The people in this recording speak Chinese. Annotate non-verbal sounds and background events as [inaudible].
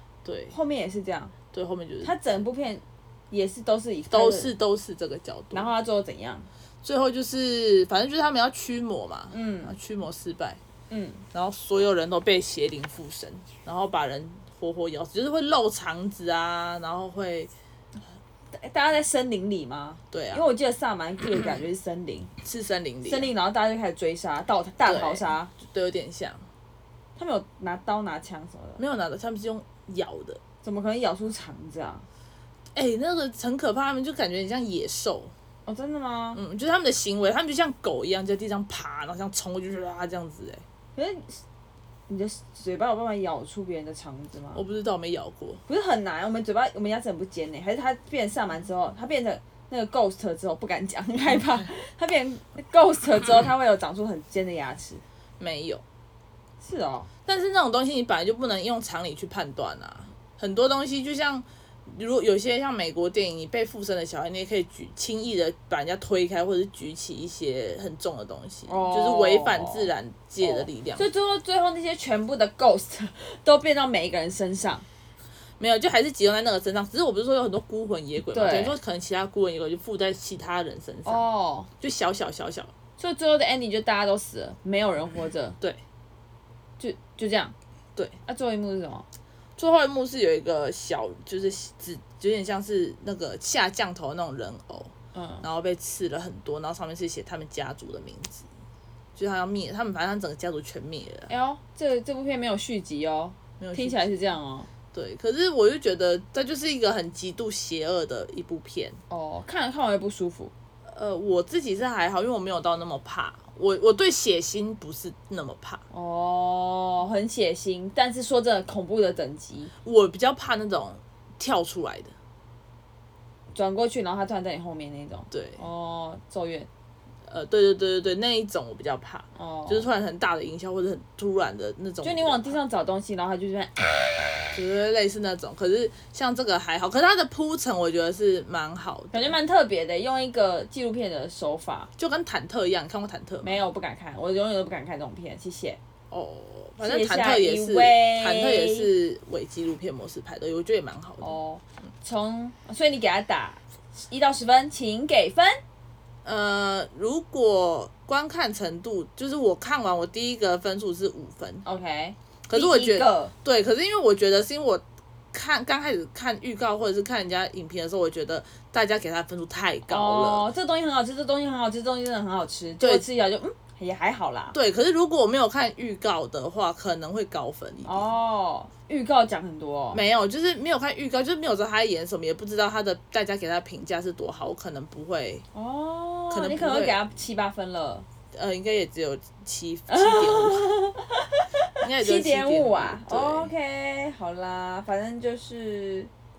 对后面也是这样，对，后面就是她整部片也是嗯都是以都是，都是这个角度。然后她最后怎样？最后就是反正就是他们要驱魔嘛，啊嗯驱魔失败，嗯，然后所有人都被邪灵附身，然后把人活活咬死，就是会露肠子啊，然后会大大家在森林里吗？对因啊为，我记得萨满给的感觉是森林，是森林里，啊森林，然后大家就开始追杀，大大逃杀。都有点像，他们有拿刀拿枪什么的，没有拿的，他们是用咬的，怎么可能咬出肠子啊？哎、那个很可怕，他们就感觉很像野兽，哦，真的吗？嗯，就是他们的行为，他们就像狗一样就在地上爬，然后像冲过去啦这样子、哎，可是你的嘴巴有办法咬出别人的肠子吗我？不知道，没咬过，不是很难，我们嘴巴我们牙齿很不尖呢、还是他变萨满之后，他变成那个 ghost 之后不敢讲，很害 [laughs] 嗯怕。他变成 ghost 之后，他会有长出很尖的牙齿。没有。是哦，但是那种东西你本来就不能用常理去判断啊，很多东西就像。如果有些像美国电影，你被附身的小孩，你也可以举轻易的把人家推开，或者是举起一些很重的东西哦就是违反自然界的力量。所以最后最后那些全部的 ghost 都变到每一个人身上。没有，就还是集中在那个身上。只是我不是说有很多孤魂野鬼嘛，对等于说可能其他孤魂野鬼就附在其他人身上，哦，就小小小小，所以最后的 ending 就大家都死了，没有人活着，对，就就这样。对，那、最后一幕是什么？最后一幕是有一个小，就是只有点像是那个下降头的那种人偶，嗯，然后被刺了很多，然后上面是写他们家族的名字，就是他要灭，他们反正他整个家族全灭了，哎呦，这这部片没有续集哦，没有听起来来是这样哦。对。可是我就觉得这就是一个很极度邪恶的一部片。哦，看看完也不舒服。呃，我自己是还好，因为我没有到那么怕，我我对血腥不是那么怕，哦，很血腥，但是说真的，恐怖的等级我比较怕那种跳出来的，转过去，然后他突然在你后面那种。对，哦，咒怨。呃，对对对对对，那一种我比较怕。哦，就是突然很大的音效，或者很突然的那种，就你往地上找东西，然后他就这样。就是类似那种。可是像这个还好，可是它的铺陈我觉得是蛮好的，感觉蛮特别的，用一个纪录片的手法。就跟忐忑一样。你看过忐忑吗？没有，不敢看，我永远都不敢看这种片。谢谢。哦，反正谢谢忐忑也是，一位忐忑也是伪纪录片模式拍的，我觉得也蛮好的。哦，从所以你给他打一到十分，请给分。呃，如果观看程度，就是我看完我第一个分数是五分， OK。可是我觉得得，对，可是因为我觉得是因为我。看刚开始看预告或者是看人家影片的时候，我觉得大家给他分数太高了，哦，这东西很好吃，这东西很好吃，这东西真的很好吃。对就吃起来就嗯也还好啦。对，可是如果我没有看预告的话，可能会高分一点。哦，预告讲很多、哦。没有，就是没有看预告，就是没有知道他在演什么，也不知道他的大家给他的评价是多好，我可能不会，哦，可能你不可能会会给他七八分了，呃，应该也只有七七点五，应该也只有七点五啊。对 OK，好啦，反正就是